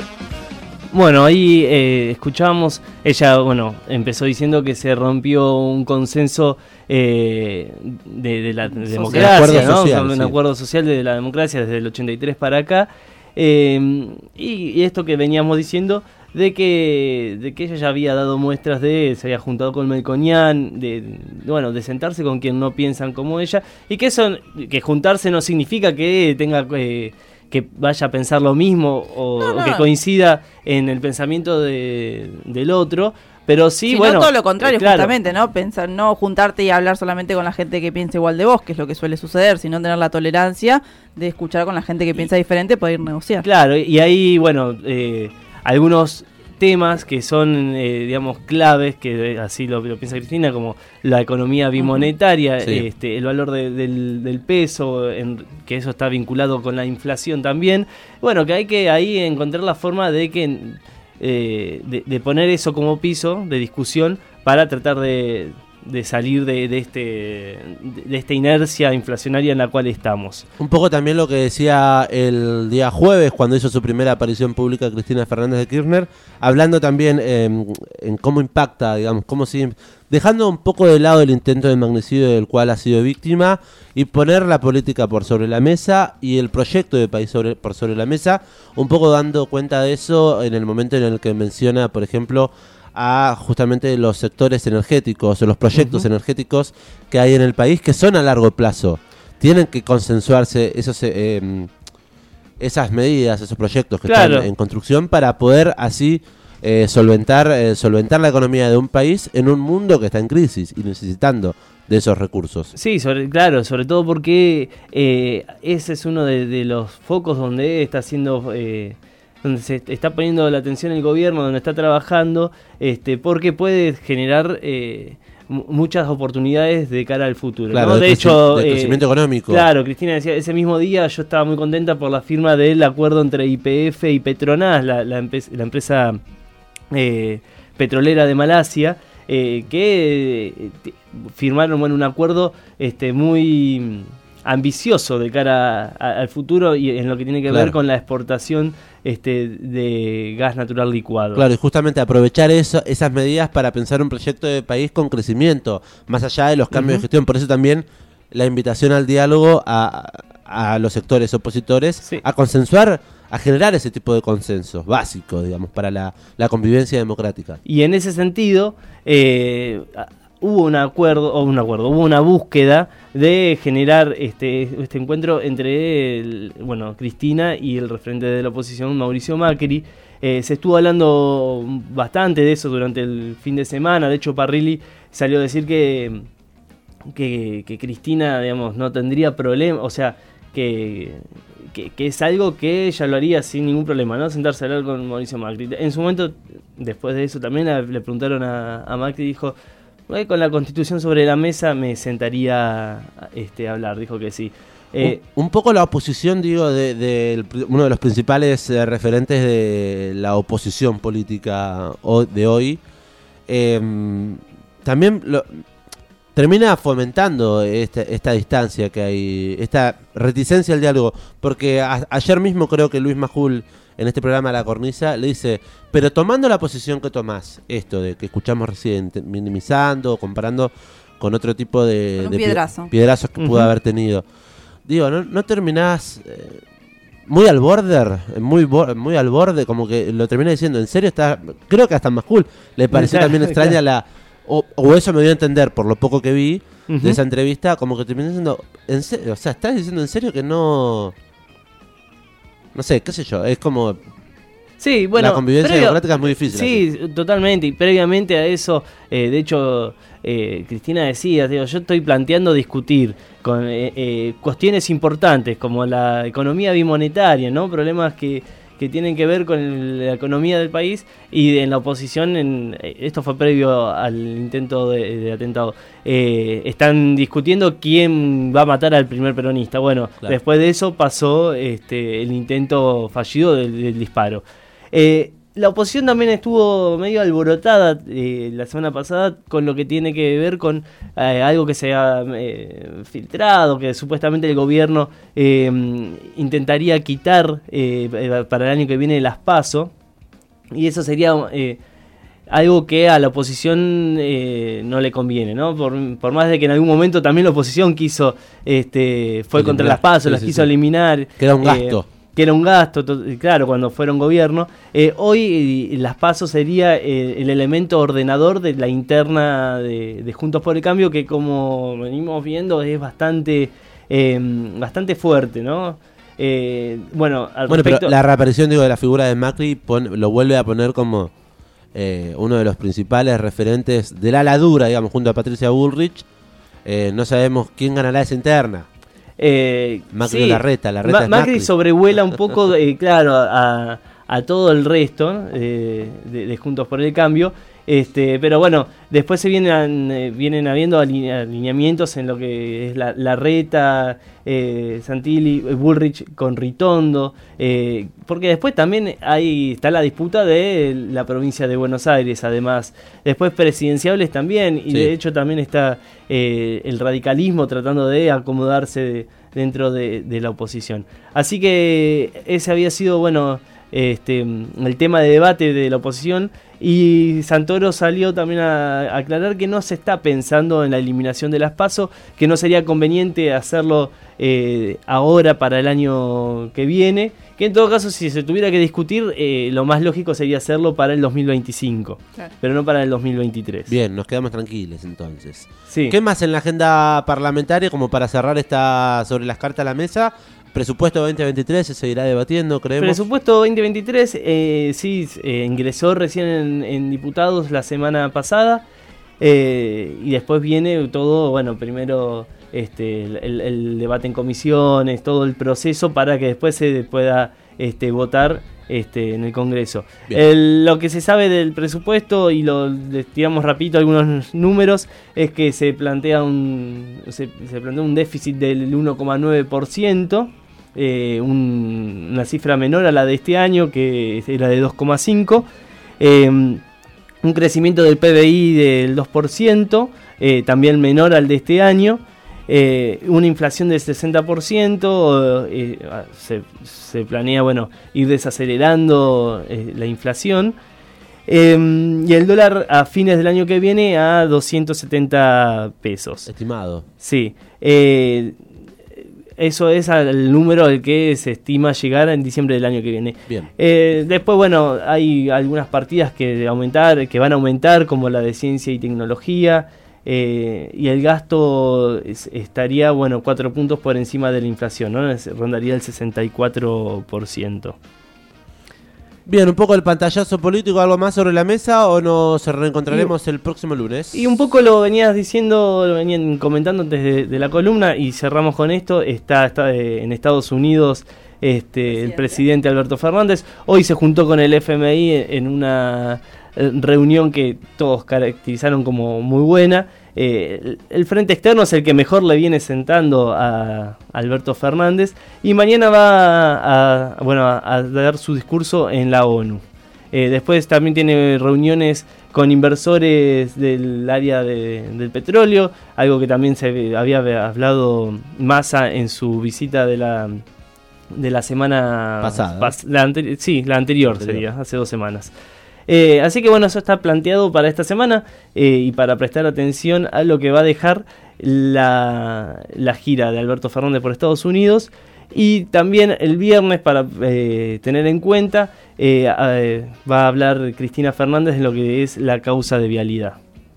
Bueno, ahí eh, escuchábamos, ella, bueno, empezó diciendo que se rompió un consenso eh, de, de la democracia, ¿no? social, un sí. acuerdo social de la democracia desde el 83 para acá. Eh, y, y esto que veníamos diciendo de que, de que ella ya había dado muestras de, se había juntado con Melconian, de, de, bueno, de sentarse con quien no piensan como ella, y que eso, que juntarse no significa que tenga... que vaya a pensar lo mismo o, No, o que coincida en el pensamiento de- del otro, pero sí, Si bueno. no, todo lo contrario, eh, claro. justamente, ¿no? Pensar, no juntarte y hablar solamente con la gente que piensa igual de vos, que es lo que suele suceder, sino tener la tolerancia de escuchar con la gente que piensa diferente, poder negociar. Claro, y ahí, bueno, eh, algunos temas que son, eh, digamos, claves, que eh, así lo, lo piensa Cristina, como la economía bimonetaria, Sí. este, el valor de- del, del peso, en- que eso está vinculado con la inflación también. Bueno, que hay que ahí encontrar la forma de que eh, de, de poner eso como piso de discusión para tratar de, de salir de, de este de esta inercia inflacionaria en la cual estamos. Un poco también lo que decía el día jueves cuando hizo su primera aparición pública Cristina Fernández de Kirchner, hablando también eh, en cómo impacta, digamos, cómo sigue, dejando un poco de lado el intento de magnicidio del cual ha sido víctima y poner la política por sobre la mesa y el proyecto de país sobre, por sobre la mesa, un poco dando cuenta de eso en el momento en el que menciona, por ejemplo, a justamente los sectores energéticos o los proyectos energéticos que hay en el país que son a largo plazo. Tienen que consensuarse esos, eh, em, esas medidas, esos proyectos que Claro. están en construcción para poder así eh, solventar, eh, solventar la economía de un país en un mundo que está en crisis y necesitando de esos recursos. Sí, sobre, claro, sobre todo porque eh, ese es uno de, de los focos donde está haciendo, eh, donde se está poniendo la atención el gobierno, donde está trabajando, este, porque puede generar eh, mu- muchas oportunidades de cara al futuro. Claro, ¿no? de hecho, de eh, crecimiento económico. Claro, Cristina decía, ese mismo día yo estaba muy contenta por la firma del acuerdo entre IPF y Petronas, la, la, empe- la empresa eh, petrolera de Malasia, eh, que eh, firmaron bueno, un acuerdo este, muy ambicioso de cara a- al futuro y en lo que tiene que Claro. ver con la exportación este, de gas natural licuado. Claro, y justamente aprovechar eso, esas medidas para pensar un proyecto de país con crecimiento, más allá de los cambios de gestión. Por eso también la invitación al diálogo a, a los sectores opositores Sí. a consensuar, a generar ese tipo de consensos básicos, digamos, para la, la convivencia democrática. Y en ese sentido, eh, hubo un acuerdo, o un acuerdo, hubo una búsqueda de generar este, este encuentro entre bueno, Cristina y el referente de la oposición, Mauricio Macri. Eh, se estuvo hablando bastante de eso durante el fin de semana. De hecho, Parrilli salió a decir que, que, Cristina, digamos, no tendría problema, o sea, que, que, es algo que ella lo haría sin ningún problema, ¿no? Sentarse a hablar con Mauricio Macri. En su momento, después de eso, también le preguntaron a, a Macri y dijo, "Eh, con la constitución sobre la mesa me sentaría este, a hablar, dijo que sí. Eh, un, poco la oposición, digo, de, uno de los principales eh, referentes de la oposición política de hoy, em, también lo- termina fomentando esta, esta distancia que hay, esta reticencia al diálogo, porque a- ayer mismo creo que Luis Majul en este programa La Cornisa le dice, pero tomando la posición que tomás, esto de que escuchamos recién, minimizando, comparando con otro tipo de, de pie- piedrazo. piedrazos que pudo haber tenido. Digo, ¿no, no terminás eh, muy al border? Muy, bo- muy al borde, como que lo termina diciendo, ¿en serio está? Creo que hasta más cool. Le pareció también extraña la... O, o eso me dio a entender por lo poco que vi de esa entrevista, como que terminó diciendo, ¿en serio? O sea, ¿estás diciendo en serio que no...? No sé, qué sé yo, es como... Sí, bueno. la convivencia previo- democrática es muy difícil. Sí, totalmente. Y previamente a eso, eh, de hecho, eh, Cristina decía, digo, yo estoy planteando discutir con eh, eh, cuestiones importantes como la economía bimonetaria, ¿no? Problemas que, que tienen que ver con la economía del país y en la oposición, en, eh, esto fue previo al intento de, de atentado, eh, están discutiendo quién va a matar al primer peronista. Bueno, Claro. después de eso pasó este, el intento fallido del, del disparo. Eh, la oposición también estuvo medio alborotada eh, la semana pasada con lo que tiene que ver con eh, algo que se ha eh, filtrado, que supuestamente el gobierno eh, intentaría quitar para el año que viene las PASO. Y eso sería algo que a la oposición eh, no le conviene, ¿no? Por, por más de que en algún momento también la oposición quiso, este, fue contra las PASO, sí, las sí, quiso sí. eliminar. Que era un eh, gasto. Que era un gasto, to- claro, cuando fueron gobierno. Eh, hoy las PASO sería eh, el elemento ordenador de la interna de, de Juntos por el Cambio, que como venimos viendo es bastante, eh, bastante fuerte, ¿no? Eh, bueno, al Bueno, respecto- pero la reaparición digo, de la figura de Macri pon- lo vuelve a poner como eh, uno de los principales referentes del ala dura, digamos, junto a Patricia Bullrich. Eh, no sabemos quién ganará esa interna. Eh, Macri Ma- es Macri, Macri. sobrevuela un poco, eh, claro, a, a todo el resto eh, de, de Juntos por el Cambio. Este, pero bueno, después se vienen, eh, vienen habiendo aline- alineamientos en lo que es la, Larreta, eh, Santilli, eh, Bullrich con Ritondo, eh, porque después también hay, está la disputa de la provincia de Buenos Aires, además. Después presidenciables también, y Sí. de hecho también está eh, el radicalismo tratando de acomodarse de- dentro de, de la oposición. Así que ese había sido, bueno, este, el tema de debate de la oposición y Santoro salió también a aclarar que no se está pensando en la eliminación de las PASO, que no sería conveniente hacerlo eh, ahora para el año que viene, que en todo caso si se tuviera que discutir, eh, lo más lógico sería hacerlo para el 2025, Claro. pero no para el 2023. Bien, nos quedamos tranquilos entonces. Sí. ¿Qué más en la agenda parlamentaria como para cerrar esta sobre las cartas a la mesa? Presupuesto 2023 se seguirá debatiendo, creemos. Presupuesto 2023, eh, sí, eh, ingresó recién en, en diputados la semana pasada eh, y después viene todo, bueno, primero este, el, el- debate en comisiones, todo el proceso para que después se pueda este, votar este, en el Congreso. El- lo que se sabe del presupuesto y lo les tiramos rapidito algunos números es que se plantea un se, se plantea un déficit del 1,9%, eh, un- una cifra menor a la de este año que era de 2,5, eh, un crecimiento del PBI del 2%, eh, también menor al de este año. eh, una inflación del 60%, eh, ah, se, se planea bueno ir desacelerando la inflación. Eh, y el dólar a fines del año que viene a 270 pesos. Estimado. Sí. eh, eso es el número al que se estima llegar en diciembre del año que viene. Bien. Eh, después, bueno, hay algunas partidas que aumentar, que van a aumentar, como la de ciencia y tecnología. eh, y el gasto es- estaría, bueno, cuatro puntos por encima de la inflación, ¿no? Es- rondaría el 64%. Bien, un poco el pantallazo político, algo más sobre la mesa o nos reencontraremos el próximo lunes. Y un poco lo venías diciendo, lo venían comentando antes de, de la columna y cerramos con esto. Está, está eh, en Estados Unidos este, el presidente Alberto Fernández. Hoy se juntó con el FMI en, en una eh, reunión que todos caracterizaron como muy buena. Eh, el, frente externo es el que mejor le viene sentando a Alberto Fernández y mañana va a, a- bueno, a- a dar su discurso en la ONU. Eh, después también tiene reuniones con inversores del área de- del petróleo, algo que también se había hablado Massa en su visita de la de la semana Pasada. pas- la anteri- sí, la anterior, Anterior. sería, hace dos semanas. Eh, así que bueno, eso está planteado para esta semana eh, y para prestar atención a lo que va a dejar la, la gira de Alberto Fernández por Estados Unidos. Y también el viernes, para eh, tener en cuenta, eh, eh, va a hablar Cristina Fernández de lo que es la causa de vialidad.